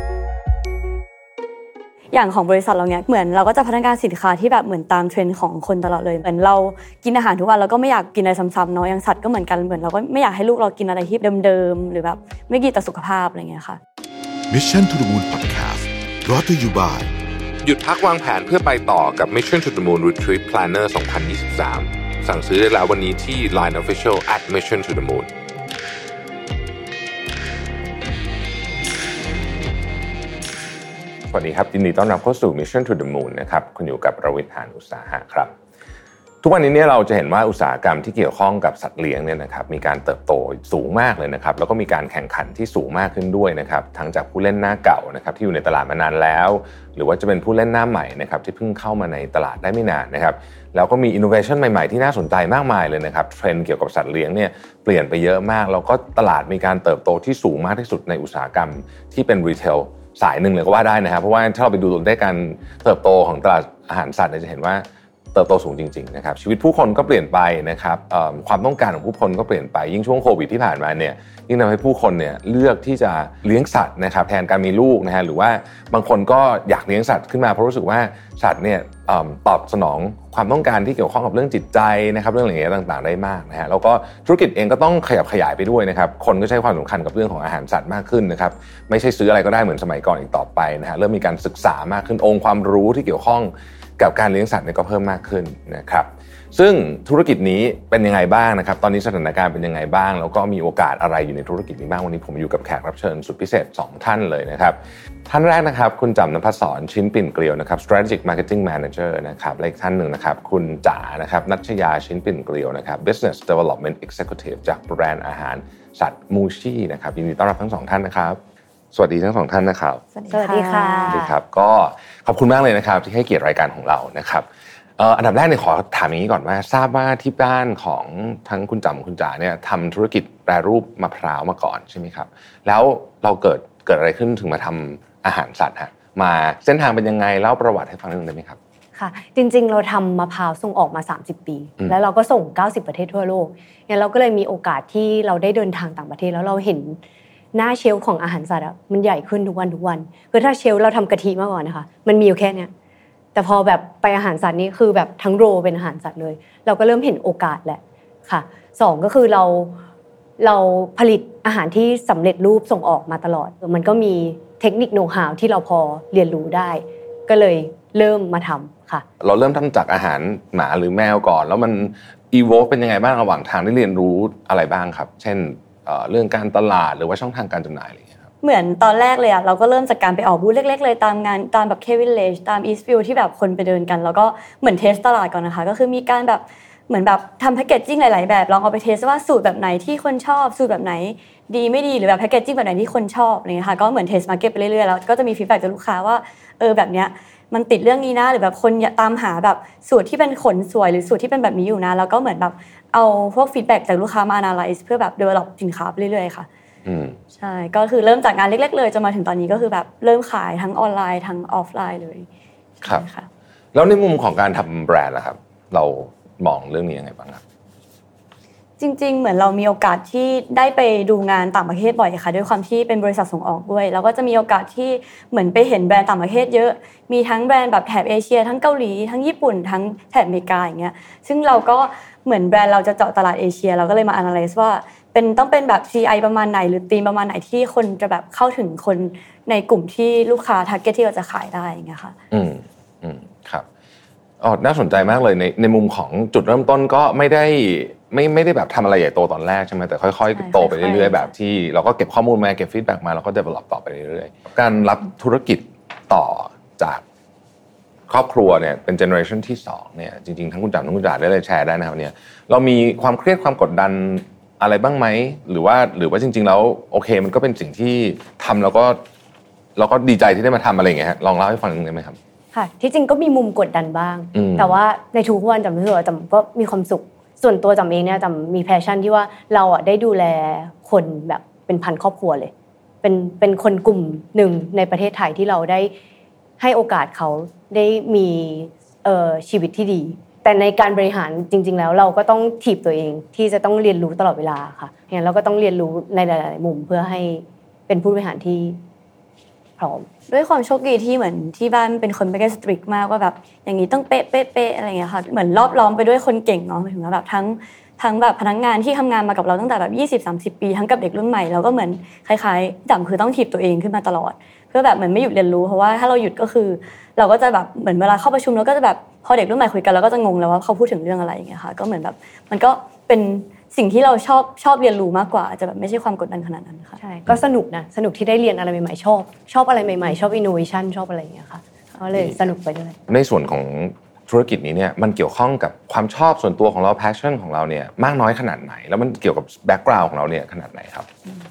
อย่างของบริษัทเราเนี้ยเหมือนเราก็จะพัฒนาสินค้าที่แบบเหมือนตามเทรนด์ของคนตลอดเลย เหมือนเรากินอาหารทุกวันเราก็ไม่อยากกินอะไรซ้ำๆเนาะอย่างสัตว์ก็เหมือนกันเหมือนเราก็ไม่อยากให้ลูกเรากินอะไรที่เดิมๆหรือแบบไม่ดีต่อสุขภาพอะไรเงี้ยค่ะ Mission to the Moon Podcast brought to you by หยุดพักวางแผนเพื่อไปต่อกับ Mission to the Moon Retreat Planner 2023 สั่งซื้อได้แล้ววันนี้ที่ Line Official at Mission to the Moon สวัสดีครับยินดีต้อนรับเข้าสู่ Mission to the Moon นะครับ คุณอยู่กับประวิทย์หานอุตสาหะครับ ทุกวันนี้เนี่ยเราจะเห็นว่าอุตสาหกรรมที่เกี่ยวข้องกับสัตว์เลี้ยงเนี่ยนะครับมีการเติบโตสูงมากเลยนะครับแล้วก็มีการแข่งขันที่สูงมากขึ้นด้วยนะครับทั้งจากผู้เล่นหน้าเก่านะครับที่อยู่ในตลาดมานานแล้ว หรือว่าจะเป็นผู้เล่นหน้าใหม่นะครับที่เพิ่งเข้ามาในตลาดได้ไม่นานนะครับแล้วก็มีอินโนเวชันใหม่ๆที่น่าสนใจมากมายเลยนะครับเทรนด์เกี่ยวกับสัตว์เลี้ยงเนี่ยเปลี่ยนไปเยอะมาก แล้วก็ตลาดมีการเติบโตที่สูงมากที่สุดในอุตสาหกรรมที่เป็นรีเทลสายหนึ่งเลยก็ว่าได้นะครับเพราะว่าถ้าเราไปดูตัวเลขการเติบโตของตลาดอาหารสัตว์เนี่ยจะเห็นว่า เติบโตสูงจริงๆนะครับชีวิตผู้คนก็เปลี่ยนไปนะครับความต้องการของผู้คนก็เปลี่ยนไปยิ่งช่วงโควิดที่ผ่านมาเนี่ยยิ่งทำให้ผู้คนเนี่ยเลือกที่จะเลี้ยงสัตว์นะครับแทนการมีลูกนะฮะหรือว่าบางคนก็อยากเลี้ยงสัตว์ขึ้นมาเพราะรู้สึกว่าสัตว์เนี่ยตอบสนองความต้องการที่เกี่ยวข้องกับเรื่องจิตใจนะครับเรื่องอะไรอย่างเงี้ยต่างๆ ได้มากนะฮะแล้วก็ธุรกิจเองก็ต้องขยับขยายไปด้วยนะครับคนก็ใช้ความสำคัญกับเรื่องของอาหารสัตว์มากขึ้นนะครับไม่ใช่ซื้ออะไรก็ได้เหมือนสมัยก่อนอีกต่อไปนะฮะเริ่มมีการศึกษามากขึ้นองค์ความรู้ที่เกี่ยวข้อง กับการเลี้ยงสัตว์เนี่ยก็เพิ่มมากขึ้นนะครับซึ่งธุรกิจนี้เป็นยังไงบ้างนะครับ ตอนนี้สถานการณ์เป็นยังไงบ้าง แล้วก็มีโอกาสอะไรอยู่ในธุรกิจนี้บ้าง วันนี้ผมอยู่กับแขกรับเชิญสุดพิเศษ 2 ท่านเลยนะครับ ท่านแรกนะครับ คุณจำนภัสรชิ้นปิ่นเกลียวนะครับ strategic marketing manager นะครับและอีกท่านหนึ่งนะครับ คุณจ๋านะครับนัชยาชิ้นปิ่นเกลียวนะครับ business development executive จากแบรนด์อาหารสัตว์มูชี่นะครับยินดีต้อนรับทั้งสองท่านนะครับ สวัสดีทั้งสองท่านนะครับ สวัสดีค่ะสวัสดีครับ ก็ขอบคุณมากเลยนะครับ ที่ให้เกียรติรายการของเรานะครับอันดับแรกเนี่ยขอถามอย่างนี้ก่อนว่า ทราบว่าที่บ้านของทั้งคุณจำคุณจ๋าเนี่ยทำธุรกิจแปรรูปมะพร้าวมาก่อนใช่ไหมครับ แล้วเราเกิดเกิดอะไรขึ้นถึงมาทำอาหารสัตว์ฮะมาเส้นทางเป็นยังไงเล่าประวัติให้ฟังนิดนึงได้ไหมครับค่ะจริงๆ เราทำมะพร้าวส่งออกมา 30 ปี แล้วเราก็ส่ง 90 ประเทศทั่วโลกงั้นเราก็เลยมีโอกาสที่เราได้เดินทางต่างประเทศแล้วเราเห็น หน้าเชลของอาหารสัตว์มันใหญ่ขึ้นทุกวันทุกวันคือถ้าเชลเราทำกะทิมาก่อนนะคะ มันมีอยู่แค่เนี้ยแต่พอแบบไปอาหารสัตว์นี่คือแบบทั้งโรเป็นอาหารสัตว์เลย เราก็เริ่มเห็นโอกาสแหละค่ะสองก็คือเราเราผลิตอาหารที่สำเร็จรูปส่งออกมาตลอด มันก็มีเทคนิคโน้ตหาวที่เราพอเรียนรู้ได้ ก็เลยเริ่มมาทำค่ะ เราเริ่มทำจากอาหารหมาหรือแมวก่อน แล้วมันอีโวเป็นยังไงบ้างระหว่างทางได้เรียนรู้อะไรบ้างครับ เช่น เรื่องการตลาดหรือว่าช่องทางการจำหน่ายอะไรอย่างเงี้ยครับเหมือนตอนแรกเลยอะเราก็เริ่มจากการไปออกบูธเล็ก ๆ เลยตามงานตามแบบเควินเลจตามอีสต์ฟิลที่แบบคนไปเดินกัน แล้วก็เหมือนเทสตลาดก่อนนะคะ ก็คือมีการแบบเหมือนแบบทำแพคเกจจิ้งหลาย ๆ แบบลองเอาไปเทสว่าสูตรแบบไหนที่คนชอบสูตรแบบไหน ดีไม่ดีหรือแบบแพคเกจจิ้งแบบไหนที่คนชอบอะไรเงี้ยค่ะก็เหมือนเทสมาร์เก็ตไปเรื่อย ๆ แล้วก็จะมีฟีดแบ็กจากลูกค้าว่าเออแบบเนี้ย มันติดเรื่องนี้นะหรือแบบคนตามหาแบบสูตรที่เป็นขนสวยหรือสูตรที่เป็นแบบนี้อยู่นะแล้วก็เหมือนแบบเอาพวกฟีดแบ็กจากลูกค้ามา analyze เพื่อแบบ develop สินค้าไปเรื่อยๆค่ะใช่ก็คือเริ่มจากงานเล็ก ๆ เลยจนมาถึงตอนนี้ก็คือแบบเริ่มขายทั้งออนไลน์ทั้งออฟไลน์เลยครับแล้วในมุมของการทำแบรนด์ล่ะครับ เรามองเรื่องนี้ยังไงบ้างครับ จริง ๆ เหมือนเรามีโอกาสที่ได้ไปดูงานต่างประเทศบ่อยค่ะ ด้วยความที่เป็นบริษัทส่งออกด้วย แล้วก็จะมีโอกาสที่เหมือนไปเห็นแบรนด์ต่างประเทศเยอะ มีทั้งแบรนด์แบบแถบเอเชีย ทั้งเกาหลี ทั้งญี่ปุ่น ทั้งแถบอเมริกาอย่างเงี้ย ซึ่งเราก็เหมือนแบรนด์เราจะเจาะตลาดเอเชีย เราก็เลยมา analyze ว่าเป็นต้องเป็นแบบ CI ประมาณไหน หรือตีมประมาณไหนที่คนจะแบบเข้าถึงคนในกลุ่มที่ลูกค้าทาร์เก็ตที่เราจะขายได้อย่างเงี้ยค่ะ อืมอืมครับอ๋อน่าสนใจมากเลยในในมุมของจุดเริ่มต้นก็ไม่ได้ ไม่ไม่ได้แบบทำอะไรใหญ่โตตอนแรกใช่ไหมแต่ค่อยๆโตไปเรื่อยๆแบบที่เราก็เก็บข้อมูลมาเก็บฟีดแบ็กมาแล้วก็ develop ต่อไปเรื่อยๆการรับธุรกิจต่อจากครอบครัวเนี่ยเป็นเจเนอเรชันที่2เนี่ยจริงๆทั้งคุณจำทั้งคุณจ่าได้เลยแชร์ได้นะครับเนี่ยเรามีความเครียดความกดดันอะไรบ้างไหมหรือว่าหรือว่าจริง ๆ แล้วโอเค มันก็เป็นสิ่งที่ทำแล้วก็เราก็ดีใจที่ได้มาทำอะไรอย่างเงี้ยลองเล่าให้ฟังได้ไหมครับค่ะที่จริงก็มีมุมกดดันบ้าง แต่ว่าในทุกวันจำรู้สึกว่าจำก็มีความสุข ส่วนตัวจำเองเนี่ยจำมีแพชชั่นที่ว่าเราอะได้ดูแลคนแบบเป็นพันครอบครัวเลย เป็นเป็นคนกลุ่มหนึ่งในประเทศไทยที่เราได้ให้โอกาสเขาได้มีชีวิตที่ดี แต่ในการบริหารจริง ๆ แล้วเราก็ต้องถีบตัวเองที่จะต้องเรียนรู้ตลอดเวลาค่ะเนี่ยเราก็ต้องเรียนรู้ในหลาย ๆ มุมเพื่อให้เป็นผู้บริหารที่ พร้อม ด้วยความโชคดีที่เหมือนที่บ้านเป็นคนไม่ได้สตริกมากว่าแบบ อย่างนี้ต้องเป๊ะเป๊ะเป๊ะอะไรเงี้ยค่ะเหมือนรอบล้อมไปด้วยคนเก่งเนาะหมายถึงว่าแบบทั้งทั้งแบบพนักงานที่ทำงานมากับเราตั้งแต่แบบยี่สปี ทั้งกับเด็กรุ่นใหม่เราก็เหมือนคล้ายๆจำคือต้องถีบตัวเองขึ้นมาตลอด เพื่อแบบเหมือนไม่หยุดเรียนรู้เพราะว่าถ้าเราหยุดก็คือ เราก็จะแบบเหมือนเวลาเข้าประชุมเราก็จะแบบพอเด็กรุ่นใหม่คุยกันเราก็จะงงแล้วว่าเขาพูดถึงเรื่องอะไรอย่างเงี้ยค่ะก็เหมือนแบบมันก็เป็น สิ่งที่เราชอบชอบเรียนรู้มากกว่าจะแบบไม่ใช่ความกดดันขนาดนั้นค่ะใช่ก็สนุกนะสนุกที่ได้เรียนอะไรใหม่ๆชอบ ชอบอะไรใหม่ๆ ชอบอินโนเวชันชอบอะไรอย่างเงี้ยค่ะก็เลยสนุกไปด้วยในส่วนของธุรกิจนี้เนี่ยมันเกี่ยวข้องกับความชอบส่วนตัวของเราแพชชั่นของเราเนี่ยมากน้อยขนาดไหน แล้วมันเกี่ยวกับแบ็กกราวน์ของเราเนี่ยขนาดไหนครับ